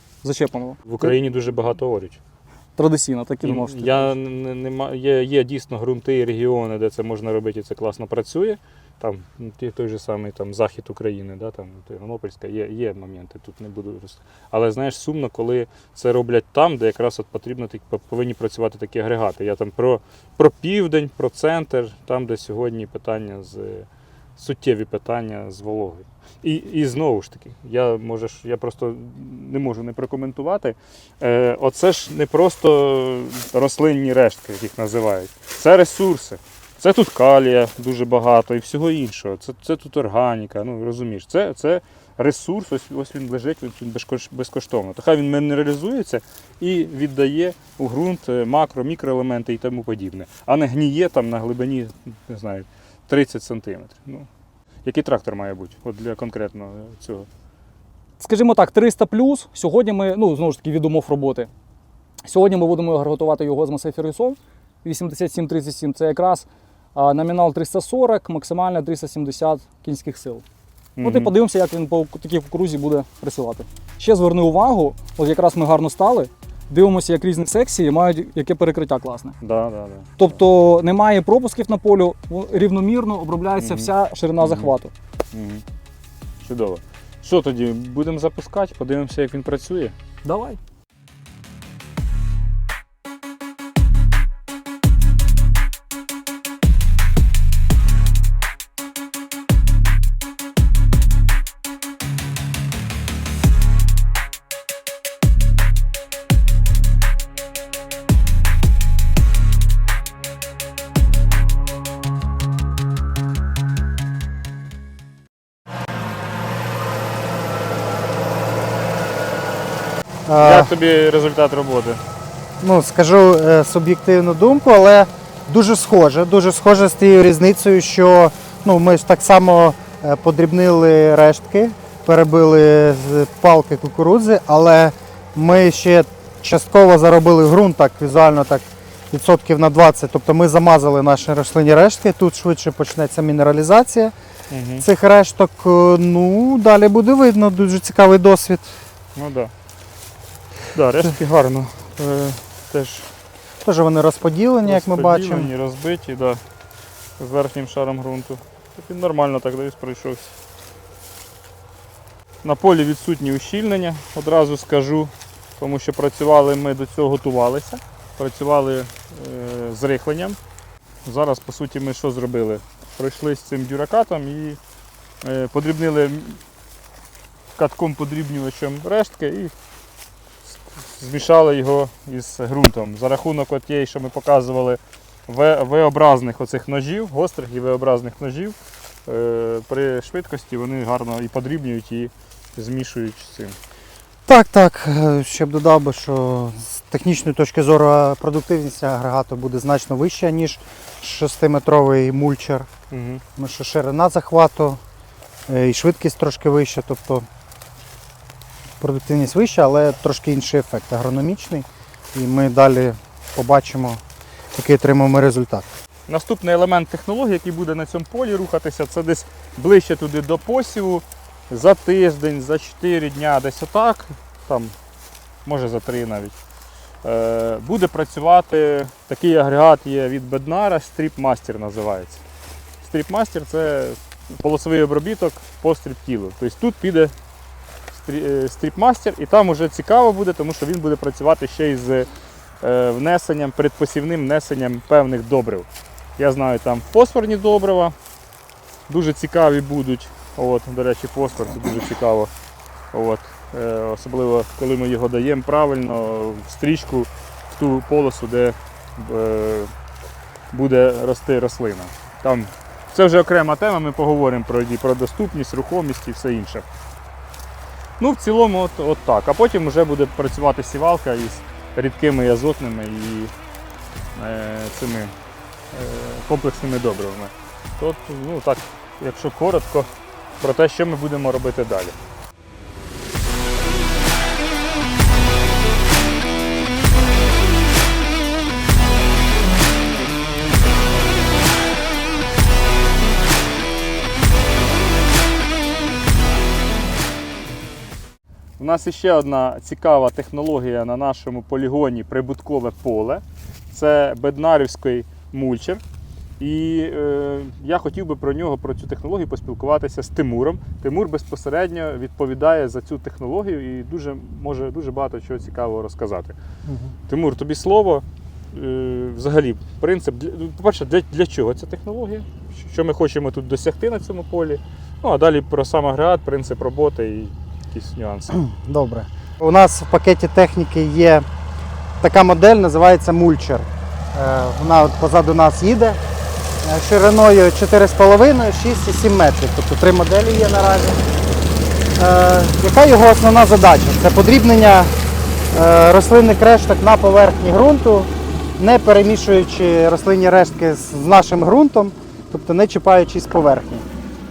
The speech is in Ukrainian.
зачепимо. В Україні дуже багато оріч. Традиційно, так і І можете. Я не, не, є, є дійсно ґрунти і регіони, де це можна робити, і це класно працює. Там ну, той же самий там, захід України, да, там, Тернопільська, є, є моменти, тут не буду Але знаєш, сумно, коли це роблять там, де якраз от потрібно так- повинні працювати такі агрегати. Я там про, про південь, про центр, там, де сьогодні питання з суттєві питання з вологою. І, і знову ж таки, я можеш, я просто не можу не прокоментувати. Е, оце ж не просто рослинні рештки, як їх називають. Це ресурси. Це тут калія дуже багато і всього іншого. Це, це тут органіка. Ну розумієш, це, це ресурс, ось, ось він лежить, він безкоштовно. То хай він мінералізується і віддає у ґрунт е, макро, мікроелементи і тому подібне, а не гніє там на глибині, не знаю, 30 сантиметрів. Ну, який трактор має бути от для конкретно цього? Скажімо так, 300 плюс. Сьогодні ми, ну знову ж таки, від умов роботи. Сьогодні ми будемо готувати його з Масей Фергюсон 8737. Це якраз номінал 340, максимально 370 кінських сил. От і подивимося, як він по такій кукурузі буде працювати. Ще зверни увагу, от якраз ми гарно стали. Дивимося, як різні секції мають яке перекриття класне. Да, да, да. Тобто немає пропусків на полю, рівномірно обробляється Мгм. вся ширина Мгм. захвату. Мгм. Чудово. Що тоді? Будемо запускати, подивимося, як він працює. Давай. Як тобі результат роботи? ну, скажу е, суб'єктивну думку, але дуже схоже. Дуже схоже з тією різницею, що ну, ми ж так само е, подрібнили рештки, перебили з палки кукурудзи, але ми ще частково заробили ґрунт так візуально так відсотків на 20. Тобто ми замазали наші рослинні рештки. Тут швидше почнеться мінералізація Угу. цих решток. Е, Ну, далі буде видно, дуже цікавий досвід. Ну. Да. Да, рештки гарно. Е, теж Теж вони розподілені, як ми бачимо. розподілені, розбиті, да. з верхнім шаром ґрунту. Так Він нормально так десь пройшовся. На полі відсутні ущільнення, одразу скажу, тому що працювали ми до цього готувалися, працювали е, з рихленням. Зараз, по суті, ми що зробили? Пройшли з цим дюракатом і е, подрібнили катком подрібнювачем рештки і змішали його із ґрунтом. За рахунок от тієї, що ми показували, V-образних оцих ножів, гострих і V-образних ножів, е, при швидкості вони гарно і подрібнюють, і змішують з цим. Так, так. Е, Ще б додав би, що з технічної точки зору продуктивність агрегату буде значно вища, ніж 6-метровий мульчер. Угу. Тому що ширина захвату е, і швидкість трошки вища, тобто продуктивність вища, але трошки інший ефект агрономічний. І ми далі побачимо, який отримаємо результат. Наступний елемент технології, який буде на цьому полі рухатися, це десь ближче туди до посіву, за тиждень, за 4 дня, десь отак, там, може за 3 навіть. Е, буде працювати такий агрегат є від Беднара, Master називається. Master це полосовий обробіток по стріптілу. Тобто тут піде е, Master і там вже цікаво буде, тому що він буде працювати ще й з е, внесенням, передпосівним внесенням певних добрив. Я знаю, там фосфорні добрива дуже цікаві будуть. От, до речі, фосфор це дуже цікаво. От, е, особливо коли ми його даємо правильно в стрічку в ту полосу, де буде рости рослина. Там це вже окрема тема, ми поговоримо про, про доступність, рухомість і все інше. Ну, в цілому, от, от так. А потім вже буде працювати сівалка із рідкими азотними і е, цими е, комплексними добривами. Тобто, ну так, якщо коротко, про те, що ми будемо робити далі. У нас іще одна цікава технологія на нашому полігоні прибуткове поле. Це беднарівський мульчер. І е, я хотів би про нього, про цю технологію поспілкуватися з Тимуром. Тимур безпосередньо відповідає за цю технологію і дуже може дуже багато чого цікавого розказати. Тимур, тобі слово. Е, взагалі, принцип, для- ну, по-перше, для, для чого ця технологія? Що ми хочемо тут досягти на цьому полі? Ну а далі про сам агрегат, принцип роботи і якісь нюанси. Добре. У нас в пакеті техніки є така модель, називається мульчер. Е, Вона позаду нас їде е, шириною 4,5, 6 і 7 метрів. Тобто три моделі є наразі. Е, Яка його основна задача? Це подрібнення рослинних решток на поверхні ґрунту, не перемішуючи рослинні рештки з нашим ґрунтом, тобто не чіпаючись з поверхні.